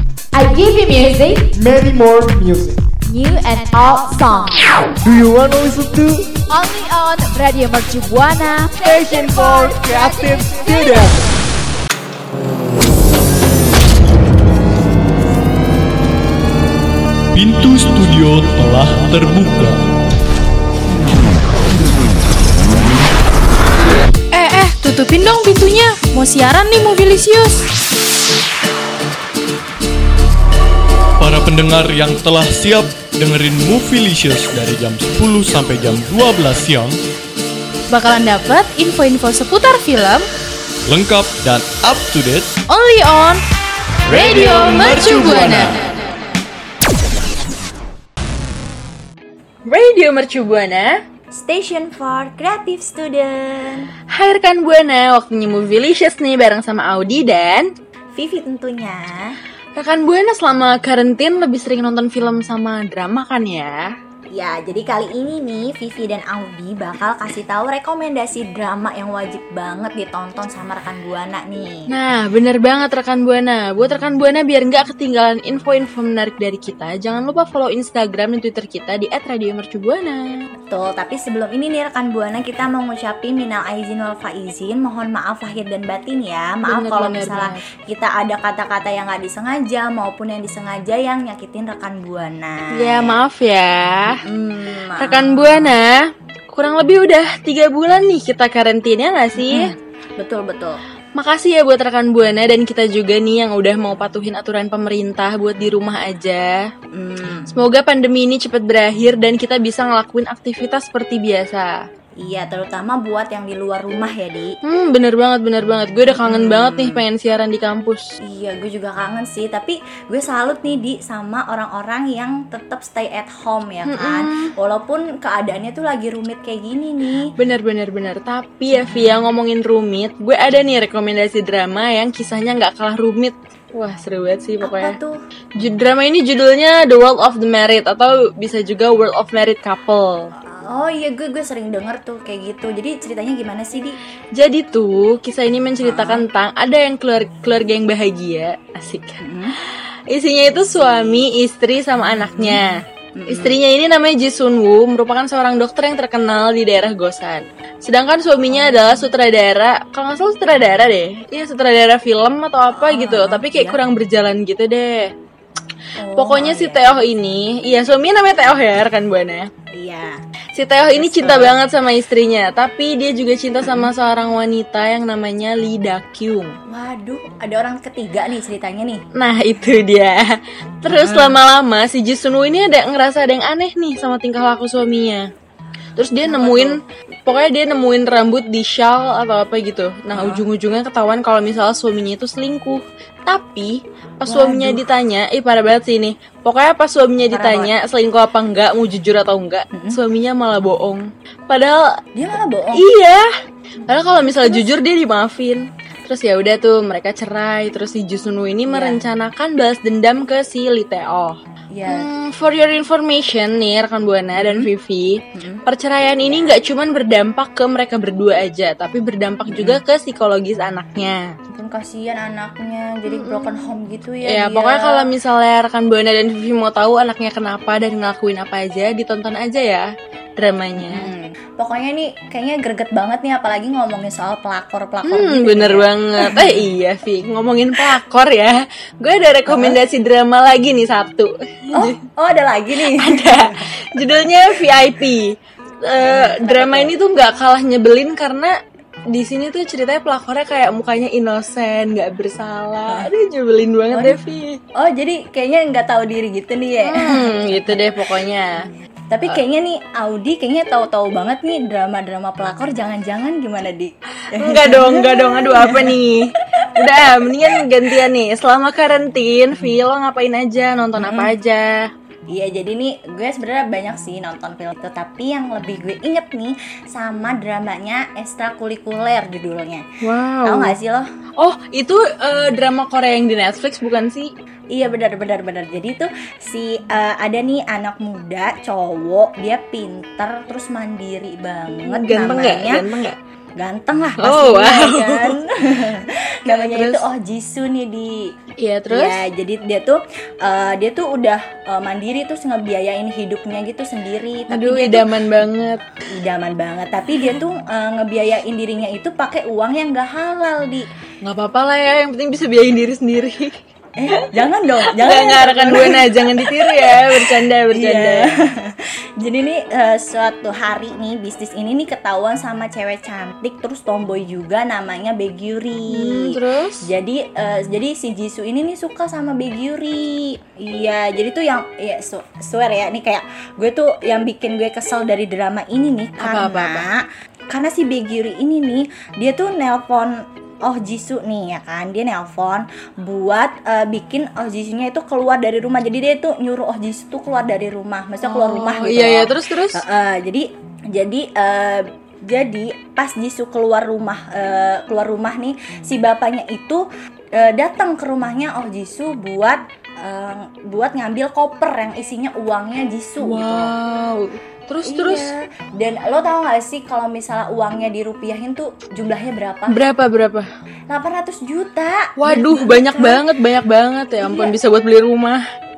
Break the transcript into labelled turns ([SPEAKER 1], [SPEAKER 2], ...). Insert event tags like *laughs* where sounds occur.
[SPEAKER 1] I give you music,
[SPEAKER 2] Many more music.
[SPEAKER 1] new and old songs.
[SPEAKER 2] Do you want to listen to
[SPEAKER 1] Only on Radio Mercu Buana.
[SPEAKER 2] Station for Creative Students?
[SPEAKER 3] Pintu studio telah terbuka.
[SPEAKER 4] Eh, eh, tutupin dong pintunya. Mau siaran nih Mobilisius.
[SPEAKER 3] Para pendengar yang telah siap dengerin Movie Licious dari jam 10 sampai jam 12 siang,
[SPEAKER 4] Bakalan dapet info-info seputar film
[SPEAKER 3] lengkap dan up to date
[SPEAKER 4] only on Radio Mercu Buana.
[SPEAKER 5] Radio Mercu Buana,
[SPEAKER 6] Station for Creative Student.
[SPEAKER 5] Hai rekan Buana, waktunya movie licious nih bareng sama Audi dan
[SPEAKER 6] Vivi tentunya.
[SPEAKER 5] rekan Buana selama karantin lebih sering nonton film sama drama kan ya?
[SPEAKER 6] Ya, jadi kali ini nih Vivi dan Audi bakal kasih tahu rekomendasi drama yang wajib banget ditonton sama rekan Buana nih.
[SPEAKER 5] Nah, bener banget rekan Buana. Buat rekan Buana biar nggak ketinggalan info-info menarik dari kita, jangan lupa follow Instagram dan Twitter kita di @radiomercubuana.
[SPEAKER 6] Betul, tapi sebelum ini nih rekan Buana kita mau ngucapin minal aizin wal faizin, mohon maaf lahir dan batin ya. Maaf
[SPEAKER 5] Bener,
[SPEAKER 6] kalau
[SPEAKER 5] bener
[SPEAKER 6] misalnya kita ada kata-kata yang nggak disengaja maupun yang disengaja yang nyakitin rekan Buana.
[SPEAKER 5] Ya, maaf ya.
[SPEAKER 6] Hmm, maaf.
[SPEAKER 5] Rekan Buana, kurang lebih udah tiga bulan nih kita karantinnya nggak sih?
[SPEAKER 6] Betul, betul.
[SPEAKER 5] Makasih ya buat rekan Buana dan kita juga nih yang udah mau patuhin aturan pemerintah buat di rumah aja.
[SPEAKER 6] Hmm,
[SPEAKER 5] Semoga pandemi ini cepat berakhir dan kita bisa ngelakuin aktivitas seperti biasa.
[SPEAKER 6] iya, terutama buat yang di luar rumah ya, Di.
[SPEAKER 5] Hmm, bener banget, bener banget. Gue udah kangen banget nih pengen siaran di kampus.
[SPEAKER 6] Iya, gue juga kangen sih. Tapi gue salut nih di sama orang-orang yang tetap stay at home ya kan. Walaupun keadaannya tuh lagi rumit kayak gini nih.
[SPEAKER 5] Bener, bener, bener. Tapi ya Via ngomongin rumit, gue ada nih rekomendasi drama yang kisahnya nggak kalah rumit. Wah, seru banget sih
[SPEAKER 6] Apa
[SPEAKER 5] pokoknya.
[SPEAKER 6] tuh?
[SPEAKER 5] Ju- Drama ini judulnya The World of the Married atau bisa juga World of Married Couple.
[SPEAKER 6] Oh iya, gue gue sering denger tuh kayak gitu. Jadi ceritanya gimana sih di?
[SPEAKER 5] Jadi tuh kisah ini menceritakan tentang ada yang keluar- keluarga yang bahagia, asik. Isinya itu suami, istri, sama anaknya. Istrinya ini namanya Ji Sun Woo, merupakan seorang dokter yang terkenal di daerah Gosan. Sedangkan suaminya adalah sutradara, kalau nggak salah sutradara deh, iya sutradara film atau apa gitu, tapi kayak kurang berjalan gitu deh.
[SPEAKER 6] Oh,
[SPEAKER 5] Pokoknya si Teoh ini, iya suaminya namanya Teoh ya rekan buana.
[SPEAKER 6] Iya.
[SPEAKER 5] Si Teo ini cinta banget sama istrinya, tapi dia juga cinta sama seorang wanita yang namanya Lee Dakyung.
[SPEAKER 6] Waduh, ada orang ketiga nih ceritanya nih.
[SPEAKER 5] Nah, itu dia. Terus lama-lama si Jisunwoo ini ada ngerasa ada yang aneh nih sama tingkah laku suaminya. Terus dia nemuin, pokoknya dia nemuin rambut di shawl atau apa gitu. Nah, ujung-ujungnya ketahuan kalau misalnya suaminya itu selingkuh. Tapi pas suaminya ditanya, ih parah banget sih ini. Pokoknya pas suaminya ditanya selingkuh apa enggak, mau jujur atau enggak, suaminya malah bohong. Padahal
[SPEAKER 6] Dia malah bohong.
[SPEAKER 5] Iya. Padahal kalau misalnya jujur dia dimaafin. Terus ya udah tuh mereka cerai. Terus si Jusunu ini merencanakan balas dendam ke si Liteo.
[SPEAKER 6] Iya. Hmm.
[SPEAKER 5] Hmm, for your information nih rekan Buana dan Vivi, perceraian ini nggak cuman berdampak ke mereka berdua aja, tapi berdampak
[SPEAKER 6] Hmm.
[SPEAKER 5] juga ke psikologis anaknya.
[SPEAKER 6] Mungkin kasihan anaknya jadi broken home gitu
[SPEAKER 5] Ya,
[SPEAKER 6] ya. dia.
[SPEAKER 5] pokoknya kalau misalnya rekan Buana dan Vivi mau tahu anaknya kenapa dan ngelakuin apa aja, ditonton aja ya dramanya.
[SPEAKER 6] Hmm, Pokoknya nih kayaknya greget banget nih apalagi ngomongin soal pelakor-pelakor gitu ya.
[SPEAKER 5] Hmm, bener banget. Eh iya, Vi. Ngomongin pelakor ya. Gue ada rekomendasi drama lagi nih satu.
[SPEAKER 6] Oh, oh ada lagi
[SPEAKER 5] *laughs*
[SPEAKER 6] nih.
[SPEAKER 5] Ada. Judulnya VIP. Eh, drama ini tuh nggak kalah nyebelin karena di sini tuh ceritanya pelakornya kayak mukanya inosen, nggak bersalah. Aduh, nyebelin banget deh, Vi.
[SPEAKER 6] Oh, jadi kayaknya nggak tahu diri gitu nih ya.
[SPEAKER 5] Hmm, Ah. gitu deh pokoknya.
[SPEAKER 6] Tapi kayaknya nih Audi kayaknya tahu-tahu banget nih drama-drama pelakor jangan-jangan gimana di? *laughs*
[SPEAKER 5] Enggak dong, enggak dong. Aduh, apa nih? Udah, mendingan gantian nih. Selama karantin, Vi, lo ngapain aja? Nonton apa aja?
[SPEAKER 6] Iya, jadi nih gue sebenarnya banyak sih nonton film itu, tapi yang lebih gue inget nih sama dramanya ekstrakurikuler judulnya.
[SPEAKER 5] Wow.
[SPEAKER 6] Tahu nggak sih lo?
[SPEAKER 5] Oh, itu eh, drama Korea yang di Netflix bukan sih?
[SPEAKER 6] Iya benar benar benar. Jadi tuh si eh, ada nih anak muda cowok dia pinter terus mandiri banget
[SPEAKER 5] Ganteng nggak?
[SPEAKER 6] namanya.
[SPEAKER 5] Ganteng nggak?
[SPEAKER 6] Ganteng lah
[SPEAKER 5] Oh, *laughs*
[SPEAKER 6] pastinya
[SPEAKER 5] wow.
[SPEAKER 6] kan namanya
[SPEAKER 5] Terus?
[SPEAKER 6] itu Oh Jisoo nih di
[SPEAKER 5] Iya, terus?
[SPEAKER 6] ya jadi dia tuh eh, dia tuh udah eh, mandiri terus ngebiayain hidupnya gitu sendiri tapi
[SPEAKER 5] Aduh,
[SPEAKER 6] dia tuh
[SPEAKER 5] idaman banget.
[SPEAKER 6] idaman banget tapi dia tuh eh, ngebiayain dirinya itu pakai uang yang gak halal di
[SPEAKER 5] Nggak apa-apa lah ya, yang penting bisa biayain diri sendiri.
[SPEAKER 6] eh jangan dong jangan
[SPEAKER 5] Jangan nggak rekan gue nah, jangan ditiru ya, bercanda bercanda. *laughs*
[SPEAKER 6] Iya. Jadi nih eh, suatu hari nih bisnis ini nih ketahuan sama cewek cantik terus tomboy juga namanya
[SPEAKER 5] Hmm,
[SPEAKER 6] Begyuri.
[SPEAKER 5] terus?
[SPEAKER 6] Jadi eh, jadi si Jisoo ini nih suka sama Begyuri. Iya, jadi tuh yang ya su- swear ya nih kayak gue tuh yang bikin gue kesel dari drama ini nih karena
[SPEAKER 5] Apa, apa,
[SPEAKER 6] karena si Begyuri ini nih dia tuh nelpon Oh Jisoo nih ya kan dia nelpon buat eh, bikin Oh Jisoo-nya itu keluar dari rumah jadi dia tuh nyuruh Oh Jisoo tuh keluar dari rumah maksudnya keluar rumah
[SPEAKER 5] Oh,
[SPEAKER 6] gitu
[SPEAKER 5] Iya iya
[SPEAKER 6] loh.
[SPEAKER 5] terus terus.
[SPEAKER 6] Heeh, Eh, jadi jadi eh, jadi pas Jisoo keluar rumah eh, keluar rumah nih si bapaknya itu eh, datang ke rumahnya Oh Jisoo buat eh, buat ngambil koper yang isinya uangnya Jisoo gitu. loh.
[SPEAKER 5] Wow. Terus terus
[SPEAKER 6] Iya. Dan lo tau gak sih kalau misalnya uangnya dirupiahin tuh jumlahnya berapa?
[SPEAKER 5] berapa berapa?
[SPEAKER 6] 800 juta.
[SPEAKER 5] Waduh,
[SPEAKER 6] Iya.
[SPEAKER 5] banyak banget, banyak banget ya ampun bisa buat beli rumah.